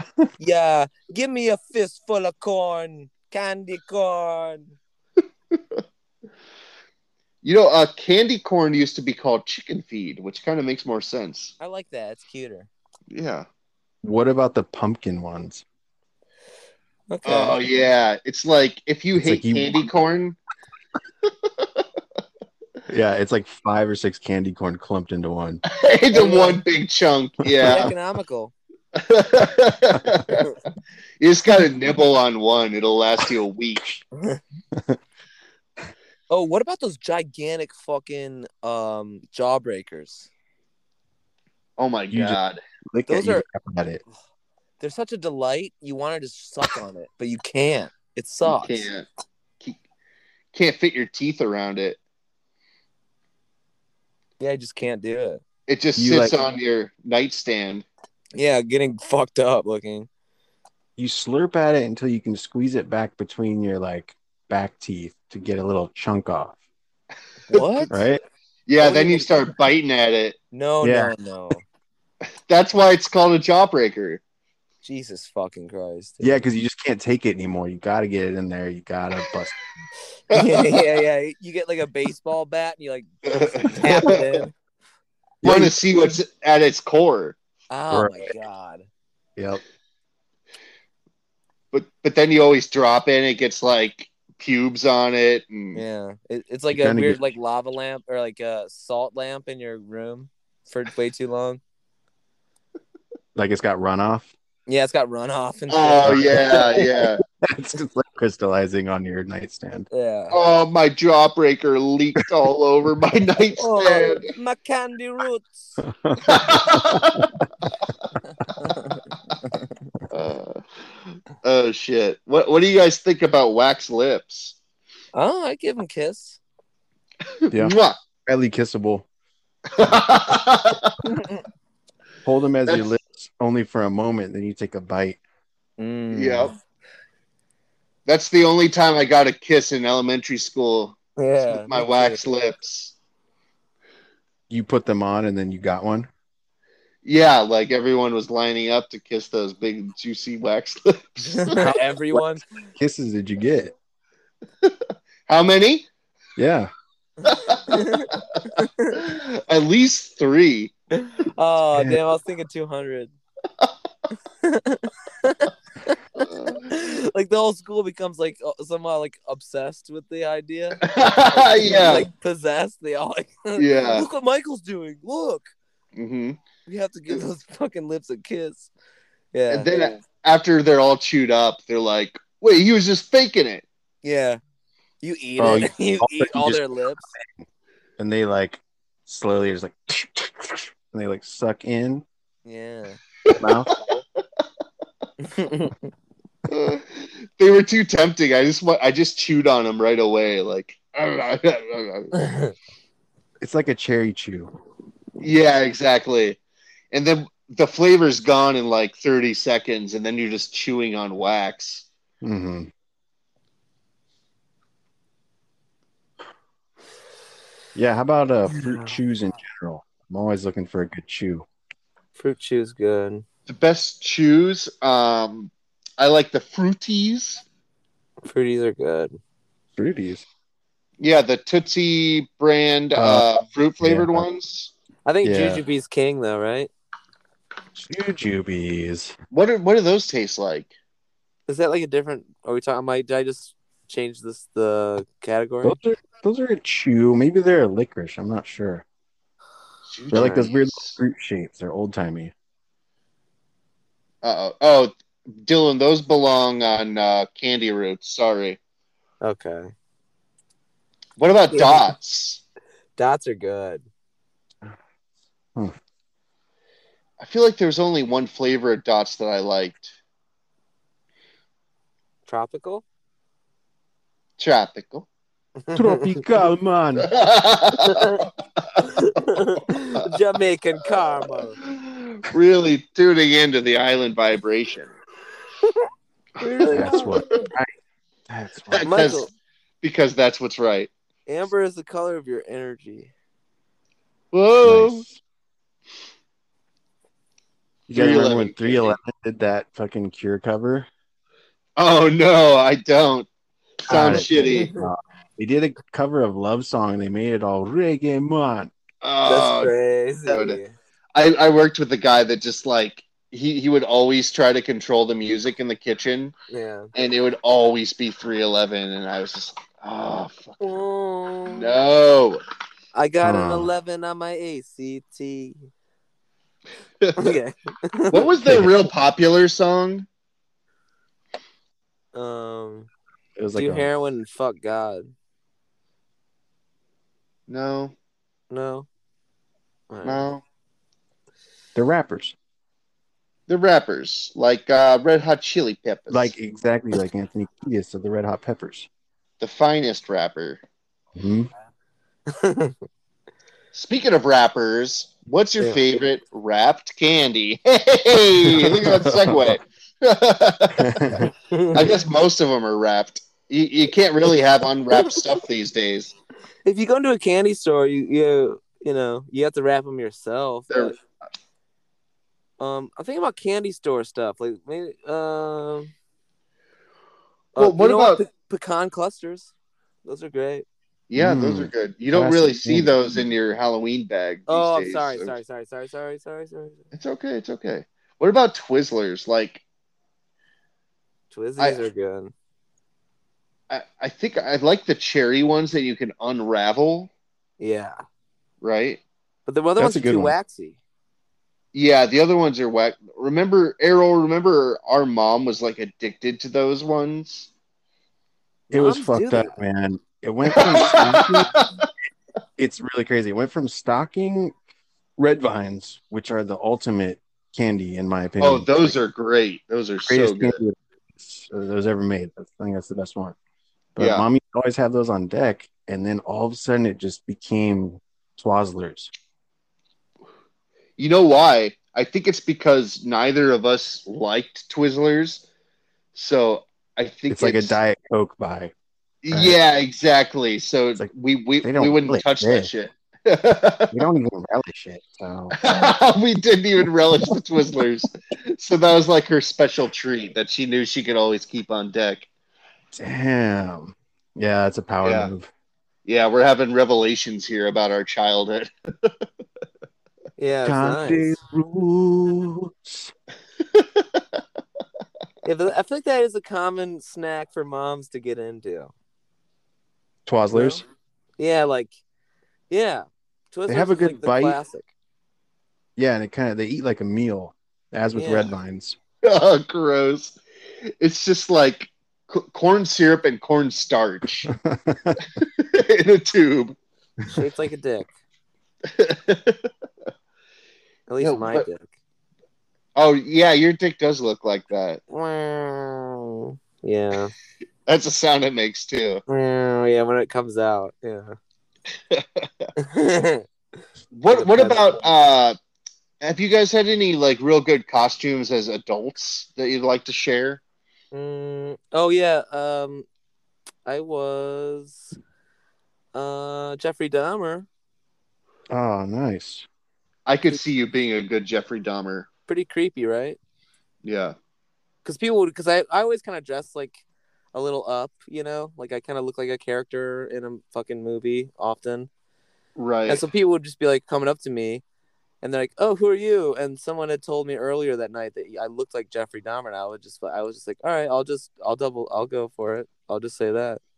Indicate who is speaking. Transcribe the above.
Speaker 1: yeah, give me a fistful of corn, candy corn.
Speaker 2: You know, uh, candy corn used to be called chicken feed, which kind of makes more sense.
Speaker 1: I like that. It's cuter.
Speaker 2: Yeah.
Speaker 3: What about the pumpkin ones?
Speaker 1: Okay.
Speaker 2: Oh yeah, it's like if you
Speaker 3: It's
Speaker 2: hate
Speaker 3: like you-
Speaker 2: candy corn,
Speaker 3: Yeah, it's like five or six candy corn clumped into one.
Speaker 2: into
Speaker 1: yeah.
Speaker 2: one big chunk.
Speaker 1: It's
Speaker 2: Yeah.
Speaker 1: economical.
Speaker 2: you just gotta nibble on one; it'll last you a week.
Speaker 1: Oh, what about those gigantic fucking um jawbreakers?
Speaker 2: Oh my
Speaker 3: You just-
Speaker 2: god.
Speaker 3: Look
Speaker 1: Those
Speaker 3: at,
Speaker 1: are-
Speaker 3: you at it.
Speaker 1: They're such a delight. You want to just suck on it, but you can't. It sucks.
Speaker 2: You can't keep- can't fit your teeth around it.
Speaker 1: Yeah, I just can't do it.
Speaker 2: It just
Speaker 3: You,
Speaker 2: sits
Speaker 3: like-
Speaker 2: on your nightstand.
Speaker 1: Yeah, getting fucked up looking.
Speaker 3: You slurp at it until you can squeeze it back between your like back teeth to get a little chunk off,
Speaker 1: What?
Speaker 3: right?
Speaker 2: Yeah,
Speaker 1: Oh,
Speaker 2: then
Speaker 1: yeah.
Speaker 2: you start biting at it.
Speaker 1: No,
Speaker 3: Yeah.
Speaker 1: no, no.
Speaker 2: That's why it's called a jawbreaker.
Speaker 1: Jesus fucking Christ.
Speaker 3: Yeah, because you just can't take it anymore. You got to get it in there. You got to bust.
Speaker 1: yeah, yeah, yeah. You get like a baseball bat and you like tap it in.
Speaker 2: Want to see what's at its core,
Speaker 1: Oh
Speaker 3: Right.
Speaker 1: my god.
Speaker 3: Yep.
Speaker 2: but but then you always drop in. It gets like pubes on it, and
Speaker 1: Yeah. It, it's like
Speaker 3: You
Speaker 1: a
Speaker 3: kinda
Speaker 1: weird
Speaker 3: get-
Speaker 1: like lava lamp or like a salt lamp in your room for way too long.
Speaker 3: Like it's got runoff.
Speaker 1: Yeah, it's got runoff and shit.
Speaker 2: oh yeah, yeah.
Speaker 3: it's just like crystallizing on your nightstand.
Speaker 1: yeah.
Speaker 2: Oh, my jawbreaker leaked all over my
Speaker 1: Oh,
Speaker 2: nightstand.
Speaker 1: my candy roots.
Speaker 2: Uh, oh shit! What what do you guys think about wax lips?
Speaker 1: oh, I give him kiss.
Speaker 3: Yeah.
Speaker 2: Mwah.
Speaker 3: Highly kissable. Hold them as your
Speaker 2: That's-
Speaker 3: lips only for a moment, then you take a bite.
Speaker 1: Mm.
Speaker 2: yep. That's the only time I got a kiss in elementary school. was
Speaker 1: Yeah.
Speaker 2: with my
Speaker 1: me too.
Speaker 2: wax lips.
Speaker 3: You put them on, and then you got one.
Speaker 2: Yeah, like everyone was lining up to kiss those big juicy wax lips.
Speaker 1: Everyone.
Speaker 3: Kisses did you get?
Speaker 2: How many?
Speaker 3: Yeah.
Speaker 2: At least three.
Speaker 1: Oh
Speaker 3: Yeah.
Speaker 1: damn! I was thinking two hundred.
Speaker 2: Uh,
Speaker 1: like the whole school becomes like somehow like obsessed with the idea.
Speaker 2: Uh, yeah.
Speaker 1: like possessed. They all like,
Speaker 2: Yeah.
Speaker 1: Look what Michael's doing. Look,
Speaker 2: hmm
Speaker 1: we have to give those fucking lips a kiss. Yeah.
Speaker 2: And then after they're all chewed up, they're like, wait, he was just faking it.
Speaker 1: yeah. You eat
Speaker 3: Oh,
Speaker 1: it. You,
Speaker 3: also
Speaker 1: eat
Speaker 3: you
Speaker 1: all
Speaker 3: just-
Speaker 1: their lips.
Speaker 3: And they like slowly just like, and they like suck in
Speaker 1: Yeah.
Speaker 3: mouth.
Speaker 2: Uh, they were too tempting. I just want, I just chewed on them right away. Like,
Speaker 3: It's like a cherry chew.
Speaker 2: yeah, exactly. And then the flavor's gone in like 30 seconds, and then you're just chewing on wax.
Speaker 3: Mm-hmm. hmm Yeah, how about uh,
Speaker 1: Yeah.
Speaker 3: fruit chews in general? I'm always looking for a good chew.
Speaker 1: Fruit chew's good.
Speaker 2: The best chews. Um, I like the fruities.
Speaker 1: Fruities are good.
Speaker 3: Fruities.
Speaker 2: Yeah, the Tootsie brand uh,
Speaker 3: Uh,
Speaker 2: fruit flavored
Speaker 3: yeah.
Speaker 2: ones.
Speaker 1: I think
Speaker 3: Yeah.
Speaker 1: Jujubee's king though, right?
Speaker 3: Jujubes.
Speaker 2: What are, what do those taste like?
Speaker 1: Is that like a different? Are we talking? Am I, did I just change this the category?
Speaker 3: Those are those are a chew. Maybe they're a licorice. I'm not sure. They're like those weird little fruit shapes. They're old timey.
Speaker 2: Uh oh, Dylan, those belong on uh, candy roots. Sorry.
Speaker 1: Okay,
Speaker 2: What about
Speaker 1: Yeah.
Speaker 2: dots?
Speaker 1: dots are good.
Speaker 2: I feel like there's only one flavor of dots that I liked.
Speaker 1: Tropical.
Speaker 2: Tropical.
Speaker 3: Tropical man.
Speaker 1: Jamaican caramel.
Speaker 2: really tuning into the island vibration.
Speaker 1: We really
Speaker 3: That's
Speaker 1: are.
Speaker 3: what. Right. That's what.
Speaker 2: Because,
Speaker 1: Michael.
Speaker 2: because that's what's right.
Speaker 1: Amber is the color of your energy.
Speaker 2: Whoa.
Speaker 3: Nice. You guys remember
Speaker 2: 311.
Speaker 3: when 311 did that fucking Cure cover?
Speaker 2: Oh no, I don't. Sounds
Speaker 3: God.
Speaker 2: shitty.
Speaker 3: They did a cover of Love Song and they made it all reggae man.
Speaker 2: Oh,
Speaker 1: That's crazy.
Speaker 2: dude. I, I worked with a guy that just like he, he would always try to control the music in the kitchen
Speaker 1: Yeah.
Speaker 2: and it would always be 311 and I was just like, oh fuck
Speaker 1: No.
Speaker 2: no.
Speaker 1: I got an
Speaker 3: Huh.
Speaker 1: 11 on my ACT. Okay.
Speaker 2: what was their real popular song?
Speaker 1: Um,
Speaker 3: It was like
Speaker 1: do
Speaker 3: a-
Speaker 1: heroin and fuck God.
Speaker 2: No,
Speaker 1: No. Alright.
Speaker 2: no.
Speaker 3: they're rappers.
Speaker 2: The rappers, like uh, Red Hot Chili Peppers.
Speaker 3: Like exactly like Anthony Kiedis of the Red Hot Peppers.
Speaker 2: the finest rapper.
Speaker 3: Mhm.
Speaker 2: Speaking of rappers, what's your
Speaker 1: Yeah.
Speaker 2: favorite wrapped candy? Hey, look at that segue. I guess most of them are wrapped. You, you can't really have unwrapped stuff these days.
Speaker 1: if you go into a candy store, you you you know you have to wrap them yourself.
Speaker 2: They're-
Speaker 1: but, um, I'm thinking about candy store stuff, like maybe um.
Speaker 2: Well, what
Speaker 1: you know
Speaker 2: about-
Speaker 1: Pe- pecan clusters? Those are great.
Speaker 2: Yeah,
Speaker 3: Mm.
Speaker 2: those are good. You don't
Speaker 3: Classic Hmm.
Speaker 2: really see
Speaker 3: candy.
Speaker 2: those in your Halloween bag. these
Speaker 1: Oh, I'm
Speaker 2: days,
Speaker 1: sorry,
Speaker 2: so-
Speaker 1: sorry, sorry, sorry, sorry, sorry, sorry.
Speaker 2: It's okay. It's okay. What about Twizzlers? Like,
Speaker 1: Twizzies
Speaker 2: I-
Speaker 1: are good.
Speaker 2: I, I think I like the cherry ones that you can unravel,
Speaker 1: Yeah,
Speaker 2: right?
Speaker 1: but the other
Speaker 3: That's
Speaker 1: ones
Speaker 3: a
Speaker 1: are
Speaker 3: good
Speaker 1: too
Speaker 3: one.
Speaker 1: waxy.
Speaker 2: Yeah, the other ones are whack. Remember, Errol, remember our mom was like addicted to those ones?
Speaker 3: It was
Speaker 1: Moms
Speaker 3: fucked
Speaker 1: do
Speaker 3: up,
Speaker 1: that.
Speaker 3: man. It went from stocking-
Speaker 2: oh,
Speaker 3: it's really crazy. It went from stocking red vines, which are the ultimate candy in my opinion.
Speaker 2: Oh, those are great. Those are so
Speaker 3: greatest
Speaker 2: good.
Speaker 3: candy that was ever made. That's- I think that's the best one. But
Speaker 2: Yeah.
Speaker 3: mommy would always have those on deck, and then all of a sudden it just became Twizzlers.
Speaker 2: You know why? I think it's because neither of us liked Twizzlers. So I think
Speaker 3: It's like a diet coke buy. right?
Speaker 2: Yeah, exactly. So
Speaker 3: It's like,
Speaker 2: we we,
Speaker 3: they don't
Speaker 2: we wouldn't
Speaker 3: really
Speaker 2: touch that
Speaker 3: exist.
Speaker 2: shit.
Speaker 3: We don't even relish it. So
Speaker 2: we didn't even relish the Twizzlers. So that was like her special treat that she knew she could always keep on deck.
Speaker 3: damn. Yeah, it's a power
Speaker 2: Yeah.
Speaker 3: move.
Speaker 2: Yeah, we're having revelations here about our childhood.
Speaker 1: Yeah, it's
Speaker 3: Country
Speaker 1: nice.
Speaker 3: rules.
Speaker 1: Yeah, but I feel like that is a common snack for moms to get into.
Speaker 3: Twizzlers.
Speaker 1: Yeah, like, yeah. Twizzlers
Speaker 3: have a
Speaker 1: is, like,
Speaker 3: good
Speaker 1: the
Speaker 3: bite.
Speaker 1: Classic.
Speaker 3: Yeah, and it kind of they eat like a meal, as with
Speaker 1: Yeah.
Speaker 3: red vines.
Speaker 2: oh, gross. It's just like c- corn syrup and corn starch in a tube.
Speaker 1: shaped like a dick. At least
Speaker 2: Yeah,
Speaker 1: my
Speaker 2: but-
Speaker 1: dick.
Speaker 2: oh, yeah, your dick does look like that.
Speaker 1: Wow. Yeah.
Speaker 2: That's a sound it makes too.
Speaker 1: Wow, Yeah, when it comes out. Yeah.
Speaker 2: What what about uh have you guys had any like real good costumes as adults that you'd like to share?
Speaker 1: Mm, oh yeah. Um I was uh, Jeffrey Dahmer.
Speaker 3: Oh, nice.
Speaker 2: I could see you being a good Jeffrey Dahmer.
Speaker 1: Pretty creepy, right?
Speaker 2: Yeah.
Speaker 1: because people would because I, I always kind of dress like a little up you know like i kind of look like a character in a fucking movie often
Speaker 2: Right.
Speaker 1: and so people would just be like coming up to me and they're like oh who are you and someone had told me earlier that night that i looked like jeffrey dahmer and i would just i was just like all right i'll just i'll double i'll go for it i'll just say that